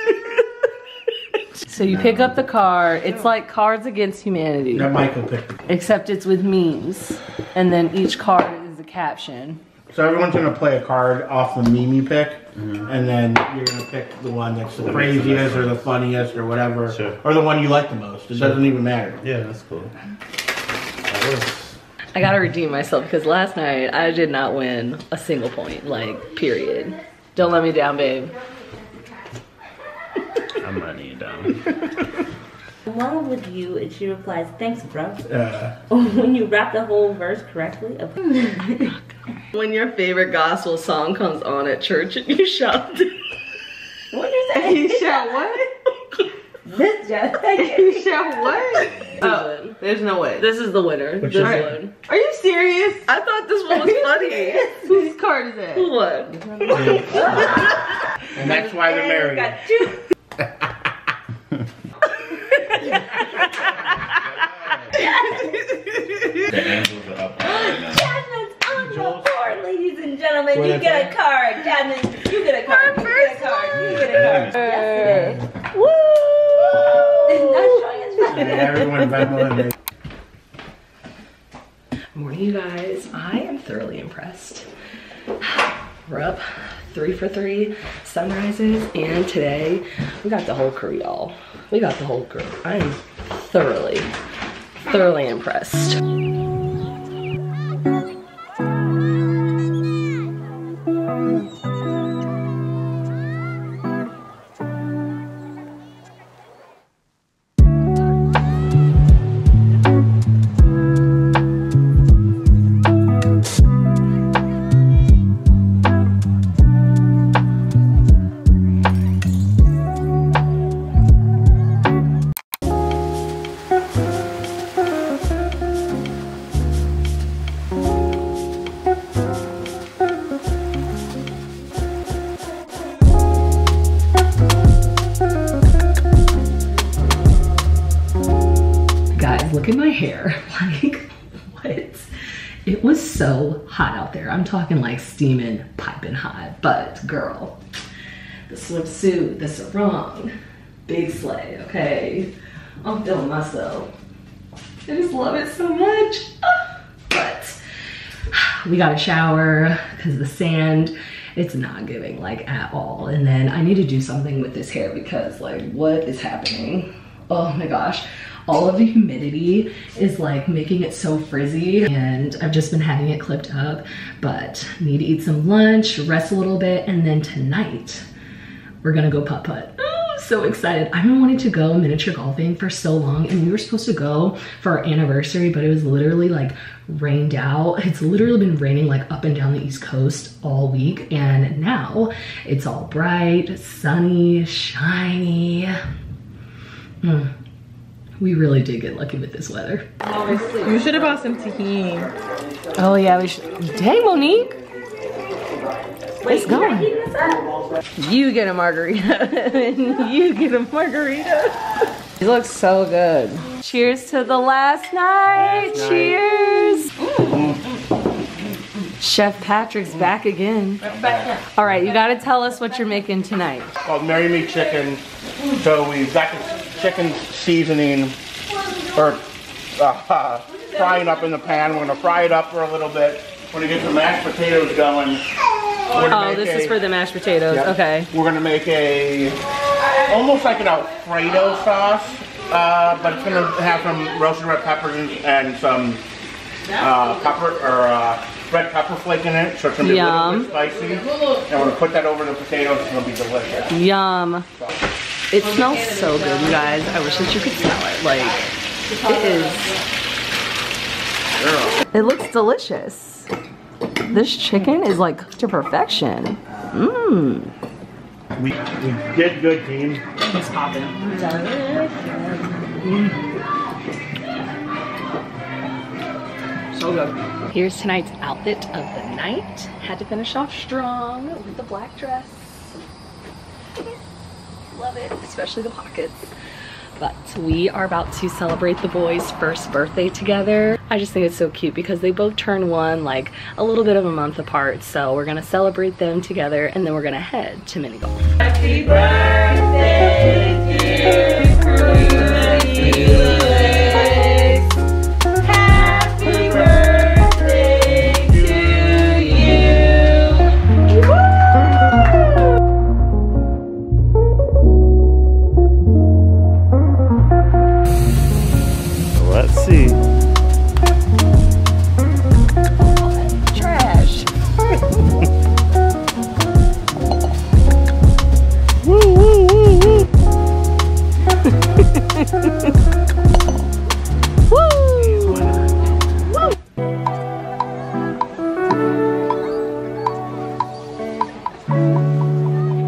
so you pick up the card. It's like Cards Against Humanity, That Michael picked. except it's with memes, and then each card is a caption. So everyone's gonna play a card off the meme you pick, mm-hmm. and then you're gonna pick the one that's the That makes the craziest or the funniest or whatever, Sure. or the one you like the most. It doesn't even matter. Yeah, that's cool. That was- I gotta redeem myself because last night I did not win a single point. Like, period. Don't let me down, babe. I'm running you down. Along with you, and she replies, "Thanks, bro." Uh, when you rap the whole verse correctly. When your favorite gospel song comes on at church and you shout. what is that? you shout what? This just You shout what? Oh, There's no way. this is the winner. Which This is- one. Are you serious? I thought this one was funny. Whose card is that? Who won? and that's why they're married. Got. The angels are up right now. Jasmin's on the board, ladies and gentlemen. What You get a card. Jasmine, you get a card. You get a card. You get a card. Yes, it is. Woo! It's not showing its everyone Venmo Morning, you guys. I am thoroughly impressed. We're up three for three sunrises, and today we got the whole crew, y'all. We got the whole crew. I am thoroughly, thoroughly impressed. Look at my hair. Like, what? It was so hot out there. I'm talking like steaming, piping hot. But girl, the swimsuit, the sarong, big slay, okay? I'm feeling myself. I just love it so much. Ah, but we got a shower because the sand, it's not giving like at all. And then I need to do something with this hair because like what is happening? Oh my gosh. All of the humidity is like making it so frizzy and I've just been having it clipped up, but need to eat some lunch, rest a little bit, and then tonight we're gonna go putt putt. Oh, so excited. I've been wanting to go miniature golfing for so long and we were supposed to go for our anniversary, but it was literally like rained out. It's literally been raining like up and down the East Coast all week. And now it's all bright, sunny, shiny. Mm. We really did get lucky with this weather. You should have bought some tahini. Oh yeah, we should. Dang, Monique. Let's go. You get a margarita you get a margarita. It looks so good. Cheers to the last night. Last night. Cheers. Mm. Chef Patrick's back again. All right, you gotta tell us what you're making tonight. called Marry Me Chicken. So we've got the chicken seasoning or uh, frying up in the pan. We're gonna fry it up for a little bit. We're gonna get some mashed potatoes going. Oh, this a- is for the mashed potatoes. Yep. Okay. We're gonna make a almost like an Alfredo sauce, uh, but it's gonna have some roasted red peppers and, some uh, pepper or uh, red pepper flake in it, so it's gonna be a little bit spicy. And we're gonna put that over the potatoes. It's gonna be delicious. Yum. It smells so good, you guys. I wish that you could smell it. Like, it is. girl. It looks delicious. This chicken is like cooked to perfection. Mmm. We, we did good, team. It's popping. So so good. Here's tonight's outfit of the night. Had to finish off strong with the black dress. Love it, especially the pockets. But we are about to celebrate the boys' first birthday together. I just think it's so cute because they both turn one like a little bit of a month apart. So we're gonna celebrate them together and then we're gonna head to mini golf. Happy birthday,